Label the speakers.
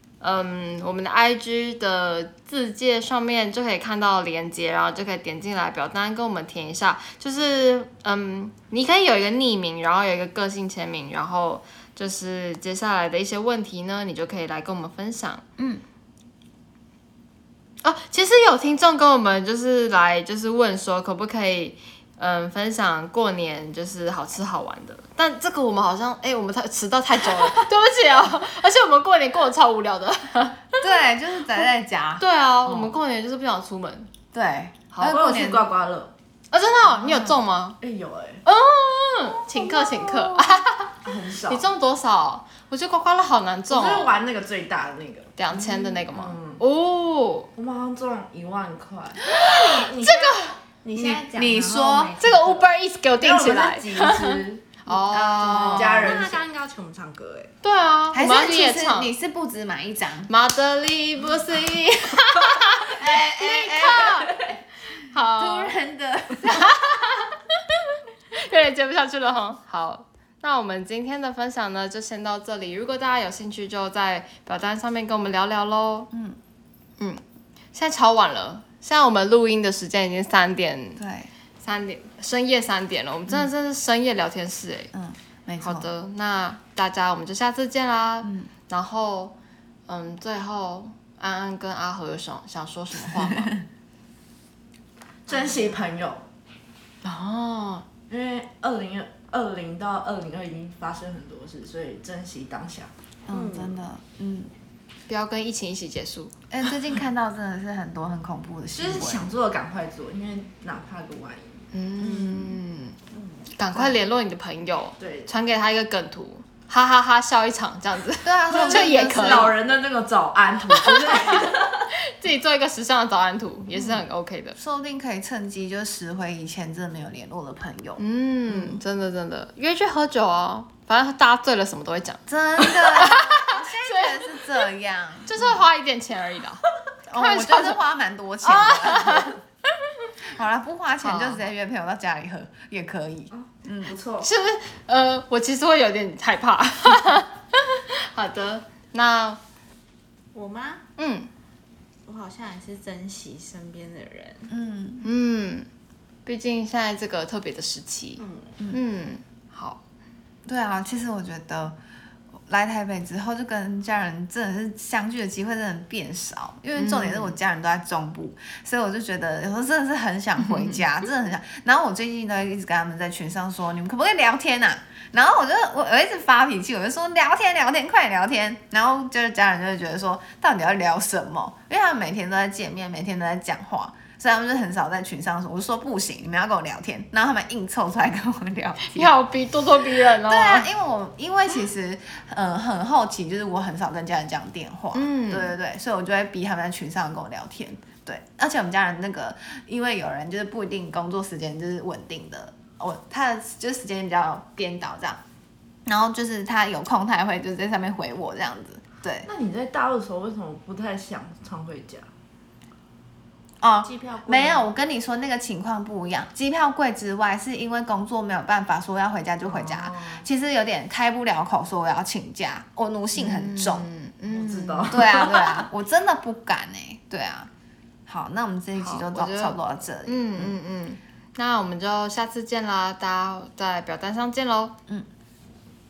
Speaker 1: 嗯我们的 IG 的字界上面就可以看到连接，然后就可以点进来表单跟我们填一下。就是嗯，你可以有一个匿名，然后有一个个性签名，然后就是接下来的一些问题呢，你就可以来跟我们分享。嗯。哦，其实有听众跟我们就是来就是问说，可不可以嗯，分享过年就是好吃好玩的，但这个我们好像哎、我们太迟到太久了， 对不起哦。而且我们过年过得超无聊的。
Speaker 2: 对，就是宅在家。
Speaker 1: 对啊，我
Speaker 2: 哦
Speaker 1: 们过年就是不想出门。
Speaker 2: 对，
Speaker 1: 好
Speaker 2: 还有
Speaker 3: 我
Speaker 2: 过
Speaker 3: 有去
Speaker 2: 年
Speaker 3: 刮刮乐，
Speaker 1: 啊，真的哦、你有中吗？
Speaker 3: 哎有哎，
Speaker 1: 嗯，请客请客。
Speaker 2: 哦
Speaker 3: 很少。
Speaker 1: 你中多少？我觉得刮刮乐好难中
Speaker 3: 我是
Speaker 1: 哦，
Speaker 3: 玩那个最大的那个，
Speaker 1: 两千的那个吗？
Speaker 2: 嗯
Speaker 1: 哦，
Speaker 3: 我们好像中一万 块。
Speaker 4: 这个你现在讲，
Speaker 2: 你
Speaker 4: 然后
Speaker 2: 说
Speaker 4: 没
Speaker 1: 这个 Uber Eats 给我订起来
Speaker 3: 因为我们是 集资，
Speaker 1: 哦。
Speaker 3: 家
Speaker 4: 那他
Speaker 3: 人
Speaker 4: 刚刚应该要请我们唱歌哎。
Speaker 1: 对啊，我
Speaker 2: 还
Speaker 1: 们要
Speaker 2: 是
Speaker 1: 去
Speaker 2: 其
Speaker 1: 夜
Speaker 2: 实
Speaker 1: 唱。
Speaker 2: 你是不止买一张，
Speaker 1: 马德里不思议，
Speaker 2: 哎 哎
Speaker 1: 好，
Speaker 2: 突然的，
Speaker 1: 有点接不下去了哈。好，那我们今天的分享呢，就先到这里。如果大家有兴趣，就在表单上面跟我们聊聊喽。嗯嗯，现在超晚了，现在我们录音的时间已经三点，
Speaker 2: 对，
Speaker 1: 三点深夜三点了，我们真的真的是深夜聊天室哎、
Speaker 2: 嗯，没错。
Speaker 1: 好的，那大家我们就下次见啦。嗯，然后嗯，最后安安跟阿和有想想说什么话吗？
Speaker 3: 珍惜朋友，
Speaker 1: 哦，
Speaker 3: 因为二零二零到二零二一发生很多事，所以珍惜当下。
Speaker 2: 嗯，真的，嗯，
Speaker 1: 不要跟疫情一起结束。
Speaker 2: 哎、最近看到真的是很多很恐怖的
Speaker 3: 就
Speaker 2: 新
Speaker 3: 是
Speaker 2: 闻，
Speaker 3: 想做的赶快做，因为哪怕个万一。
Speaker 1: 嗯，赶快联络你的朋友，
Speaker 3: 对，
Speaker 1: 传给他一个梗图，哈哈哈笑一场这样子，
Speaker 2: 对啊，
Speaker 1: 这也可以
Speaker 3: 老人的那个早安图之类 的，
Speaker 1: 自己做一个时尚的早安图也是很 OK 的。
Speaker 2: 说不定可以趁机就拾回以前真的没有联络的朋友。
Speaker 1: 嗯，真的真的，约去喝酒啊，反正大家醉了什么都会讲，
Speaker 2: 真的，我现在觉得是这样。
Speaker 1: 就是会花一点钱而已 啦。
Speaker 2: 哦，
Speaker 1: 开玩
Speaker 2: 我
Speaker 1: 笑
Speaker 2: 觉得花蛮多钱的。 好啦，不花钱就直接约朋友到家里喝也可以。
Speaker 3: 嗯，不错。
Speaker 1: 是不是？呃，我其实会有点害 怕。好的，那
Speaker 4: 我吗？
Speaker 1: 嗯
Speaker 4: 我好像也是珍惜身边的人，
Speaker 2: 嗯，
Speaker 1: 嗯，毕竟现在这个特别的时期，嗯，好，
Speaker 2: 对啊，其实我觉得来台北之后，就跟家人真的是相聚的机会真的变少，因为重点是我家人都在中部，所以我就觉得有时候真的是很想回家，真的很想。然后我最近都一直跟他们在群上说，你们可不可以聊天啊？然后我就我我一直发脾气，我就说聊天聊天快聊天，然后就是家人就会觉得说到底要聊什么，因为他们每天都在见面，每天都在讲话，所以他们就很少在群上说，我就说不行，你们要跟我聊天，然后他们硬凑出来跟我聊
Speaker 1: 你
Speaker 2: 天。
Speaker 1: 好逼咄咄逼人哦。
Speaker 2: 对啊，因为我因为其实嗯、呃很好奇，就是我很少跟家人讲电话，
Speaker 1: 嗯
Speaker 2: 对对对，所以我就会逼他们在群上跟我聊天。对，而且我们家人那个，因为有人就是不一定工作时间就是稳定的，我、他的就是时间比较颠倒这样，然后就是他有空他也会就是在上面回我这样子。对，
Speaker 3: 那你在大陆的时候为什么不太想常回家？
Speaker 2: 哦，
Speaker 4: 机票贵吗
Speaker 2: 没有，我跟你说那个情况不一样。机票贵之外，是因为工作没有办法说要回家就回家，
Speaker 3: 哦
Speaker 2: 其实有点开不了口说我要请假，我奴性很重。
Speaker 1: 嗯嗯
Speaker 3: 我知道
Speaker 2: 对啊，对啊，我真的不敢哎、对啊。好，那我们这一集就
Speaker 1: 好
Speaker 2: 到
Speaker 1: 我觉得
Speaker 2: 差不多到这里。
Speaker 1: 嗯嗯嗯，那我们就下次见啦，大家在表单上见喽，